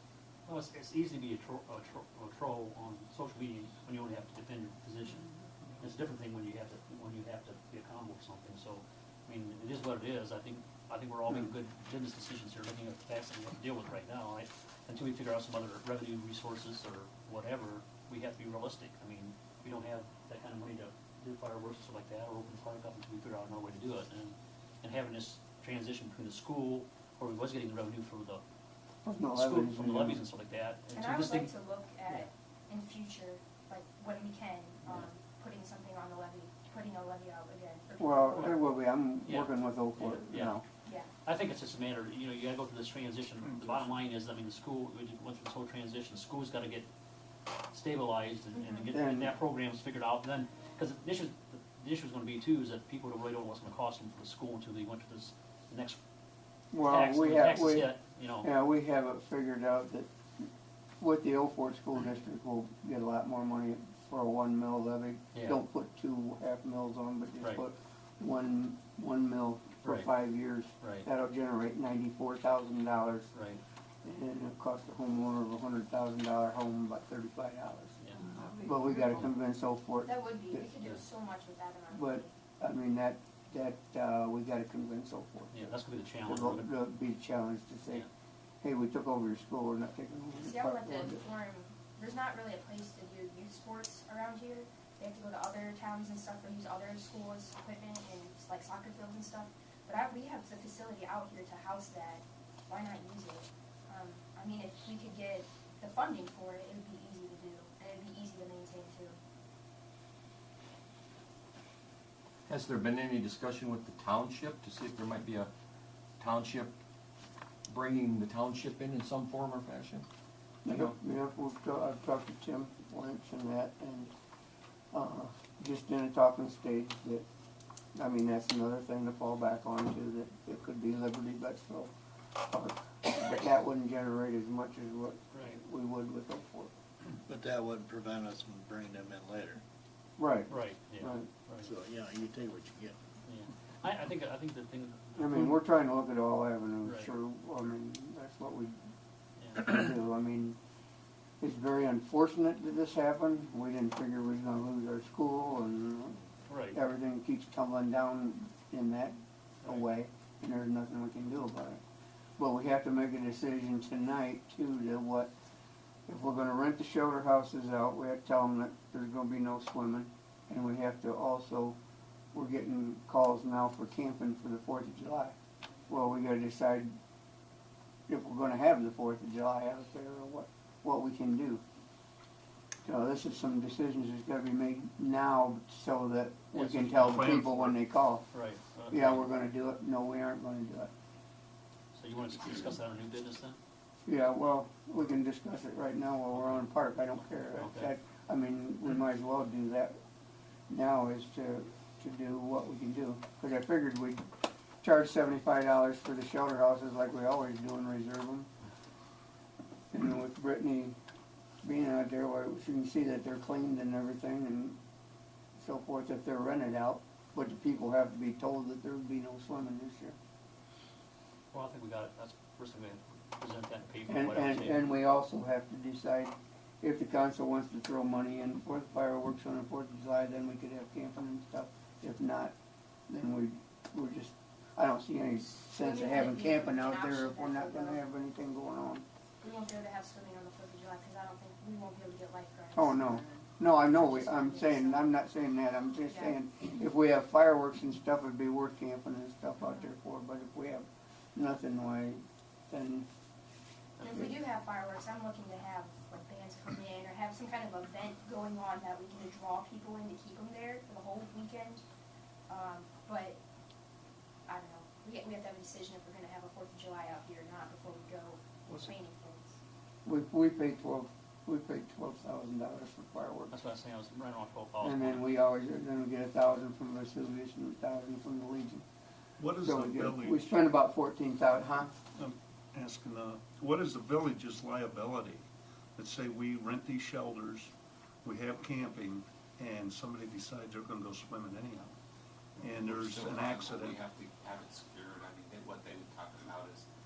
Plus, it's easy to be a tro- a tro- a troll on social media when you only have to defend your position. It's a different thing when you have to, when you have to be a combo or something, so, I mean, it is what it is, I think, I think we're all making good business decisions here, looking at the facts and what to deal with right now, I, until we figure out some other revenue resources or whatever, we have to be realistic, I mean, we don't have that kind of money to do fireworks or like that, or open the park up until we figure out another way to do it, and, and having this transition between the school, where we was getting revenue from the No, I school, wouldn't from the uh, do levies that. and stuff like that. And so I would just think- like to look at, in future, like, when we can, um, putting something on the levy, putting a levy out again for people. Well, there will be, I'm Yeah. working with Oakwood Yeah. now. Yeah, I think it's just a matter, you know, you gotta go through this transition. Mm. The bottom line is, I mean, the school, we just went through this whole transition, school's gotta get stabilized and, and get, get Mhm. that program's figured out, and then, cause the issue, the issue's gonna be too, is that people don't really don't know what's gonna cost them for the school until they went to this, the next Well, tax, when we the have, taxes we, hit, you know. yeah, we have it figured out that with the Oakwood School District, we'll get a lot more money for a one mil levy. Yeah. Don't put two half mils on, but Right. just put one, one mil for Right. five years. Right, That'll generate ninety-four thousand dollars, right, and it'll cost the homeowner of a hundred thousand dollar home about thirty-five dollars. yeah, But we gotta convince Oakwood that would be, we could do Yeah. so much with that amount. of But- money. I mean, that, that, uh, we gotta convince Oakwood. yeah, that's gonna be the challenge. It'll, it'll be a challenge to say, Yeah. hey, we took over your school, we're not taking over See, your I park. want to board." inform, there's not really a place to do youth sports around here. They have to go to other towns and stuff or use other schools' equipment and like soccer fields and stuff. But I, we have the facility out here to house that. Why not use it? Um, I mean, if we could get the funding for it, it would be easy to do and it'd be easy to maintain too. Has there been any discussion with the township to see if there might be a township, bringing the township in in some form or fashion? Yep, yep, we've, ta- I've talked to Tim Lynch and that, and, uh, just in a talking stage that, I mean, that's another thing to fall back on too, that it could be Liberty Betsville Park. But that wouldn't generate as much as what Right, we would with Oakwood. But that wouldn't prevent us from bringing them in later. Right, right, yeah, right. right, So, you know, you take what you get. yeah. I, I think, I think the thing, I mean, we're trying to look at all avenues, Hmm. Right. sure, I mean, that's what we yeah, do. I mean, it's very unfortunate that this happened. We didn't figure we was gonna lose our school and right, right, everything keeps tumbling down in that way and there's nothing we can do about it. But we have to make a decision tonight too to what, if we're gonna rent the shelter houses out, we have to tell them that there's gonna be no swimming. And we have to also, we're getting calls now for camping for the Fourth of July. Well, we gotta decide if we're gonna have the Fourth of July out there or what, what we can do. So this is some decisions that's gotta be made now so that we Yes, can tell the plan people for when they call, right. okay. yeah, we're gonna do it, no, we aren't gonna do it. So you wanna discuss that on new business then? Yeah, well, we can discuss it right now while we're on the park, I don't care. That- Okay. that- I mean, we might as well do that now is to, to do what we can do. Cause I figured we'd charge seventy-five dollars for the shelter houses like we always do and reserve them. And then with Brittany being out there, where she can see that they're cleaned and everything and so forth, if they're rented out. But the people have to be told that there would be no swimming this year. Well, I think we got it, that's first thing we have, present that in paper, And, whatever. and, and we also have to decide if the council wants to throw money in for the fireworks on the Fourth of July, then we could have camping and stuff. If not, then we, we're just, I don't see any sense of having camping out there if we're not gonna have anything going on. We won't be able to have swimming on the Fourth of July because I don't think we won't be able to get lifeguards. Oh, no. No, I know, we- I'm saying, I'm not saying that, I'm just saying, if we have fireworks and stuff, it'd be worth camping and stuff out there for, but if we have nothing, why, then, And if we do have fireworks, I'm looking to have like bands come in or have some kind of event going on that we can draw people in to keep them there for the whole weekend. Um, but I don't know. We, we have to have a decision if we're going to have a Fourth of July out here or not before we go Was it- planning things. we, we pay twelve, we pay twelve thousand dollars for fireworks. That's what I was saying, I was running off twelve And then thousand. we always, then we get a thousand from Vesuvius and a thousand from the Legion. What is So the we get- We village, spend about fourteen thousand, huh? I'm asking, uh, what is the village's liability? Let's say we rent these shelters, we have camping, and somebody decides they're gonna go swimming anyhow. And there's an accident, We have to have it